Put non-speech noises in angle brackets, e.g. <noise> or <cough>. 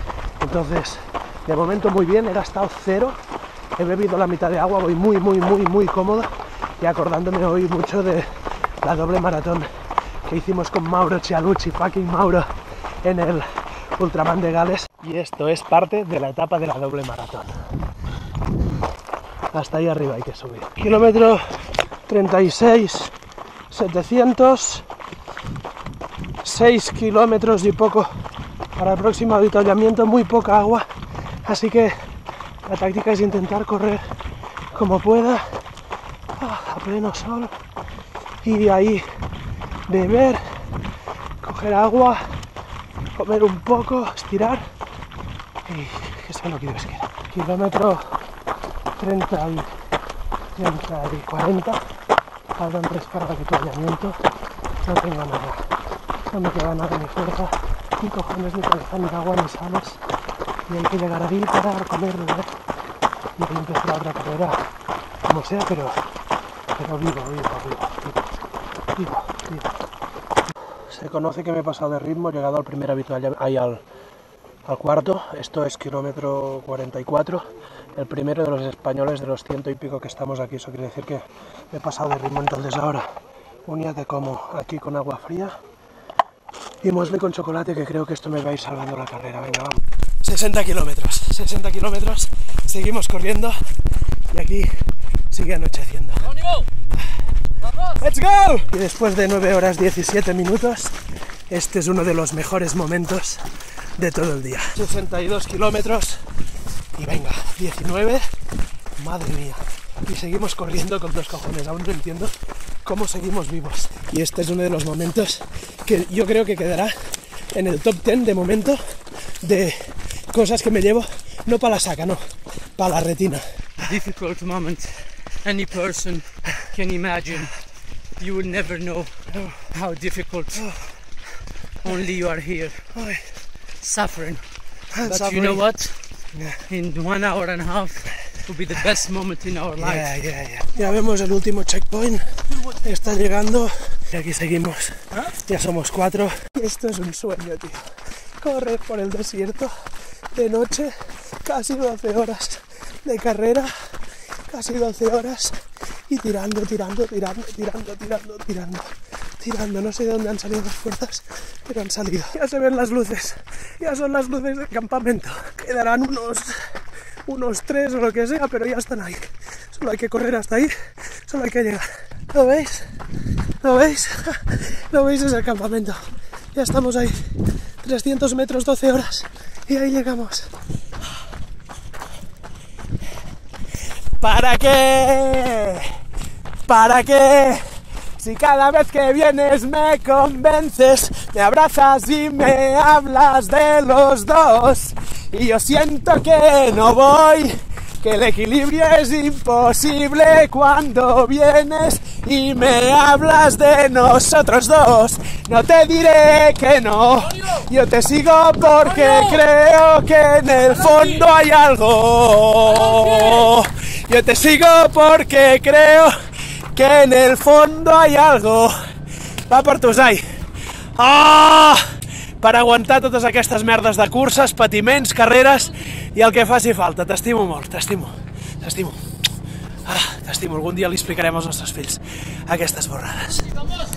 Entonces, de momento muy bien, he gastado cero, he bebido la mitad de agua, voy muy, muy, muy, muy cómodo y acordándome hoy mucho de la doble maratón que hicimos con Mauro Cialucci, fucking Mauro, en el Ultraman de Gales. Y esto es parte de la etapa de la doble maratón. Hasta ahí arriba hay que subir. Kilómetro 36, 700, 6 kilómetros y poco para el próximo avituallamiento, muy poca agua, así que la táctica es intentar correr como pueda a pleno sol y ahí beber, coger agua, comer un poco, estirar y que sea lo que Dios quiera. Kilómetro 30 y, 30 y 40, faltan tres para el avituallamiento, no tengo nada, no me queda nada ni fuerza, ni cojones, ni cabeza, ni agua, ni salas, y hay que llegar ahí, parar, comer, y empezar otra carrera, como sea, pero, pero vivo, vivo, vivo, vivo, vivo, vivo. Se conoce que me he pasado de ritmo, he llegado al primer habitual, ahí al, al cuarto, esto es kilómetro 44, el primero de los españoles de los ciento y pico que estamos aquí, eso quiere decir que he pasado de ritmo, entonces ahora uníate como aquí con agua fría y muesle con chocolate que creo que esto me va a ir salvando la carrera, venga vamos. 60 kilómetros, 60 kilómetros, seguimos corriendo y aquí sigue anocheciendo. ¡Let's go! Y después de 9 horas 17 minutos, este es uno de los mejores momentos de todo el día. 62 kilómetros y venga, 19, madre mía. Y seguimos corriendo con dos cojones, aún no entiendo cómo seguimos vivos. Y este es uno de los momentos que yo creo que quedará en el top 10 de momento de cosas que me llevo, no para la saca, no, para la retina. difficult moment any person can imagine. You will never know how difficult. Only you are here Suffering. But suffering. you know what? Yeah. In one hour and a half will be the best moment in our life. Ya, ya, ya. Ya vemos el último checkpoint. Está llegando. Y aquí seguimos. Ya somos cuatro. Esto es un sueño, tío. Correr por el desierto de noche, casi 12 horas de carrera, casi 12 horas. Y tirando, tirando, tirando, tirando, tirando, tirando. Tirando, no sé de dónde han salido las fuerzas, pero han salido. Ya se ven las luces, ya son las luces del campamento. Quedarán unos unos tres o lo que sea, pero ya están ahí. Solo hay que correr hasta ahí, solo hay que llegar. ¿Lo veis? ¿Lo veis? <laughs> ¿Lo veis? Es el campamento. Ya estamos ahí. 300 metros, 12 horas. Y ahí llegamos. ¿Para qué? ¿Para qué? Si cada vez que vienes me convences, me abrazas y me hablas de los dos. Y yo siento que no voy, que el equilibrio es imposible cuando vienes y me hablas de nosotros dos. No te diré que no, yo te sigo porque creo que en el fondo hay algo. Yo te sigo porque creo que en el fondo hay algo. Va per tu, Zai. Ah! Per aguantar totes aquestes merdes de curses, patiments, carreres i el que faci falta. T'estimo molt, t'estimo. T'estimo. Ah, t'estimo. Algun dia li explicarem als nostres fills aquestes borrades.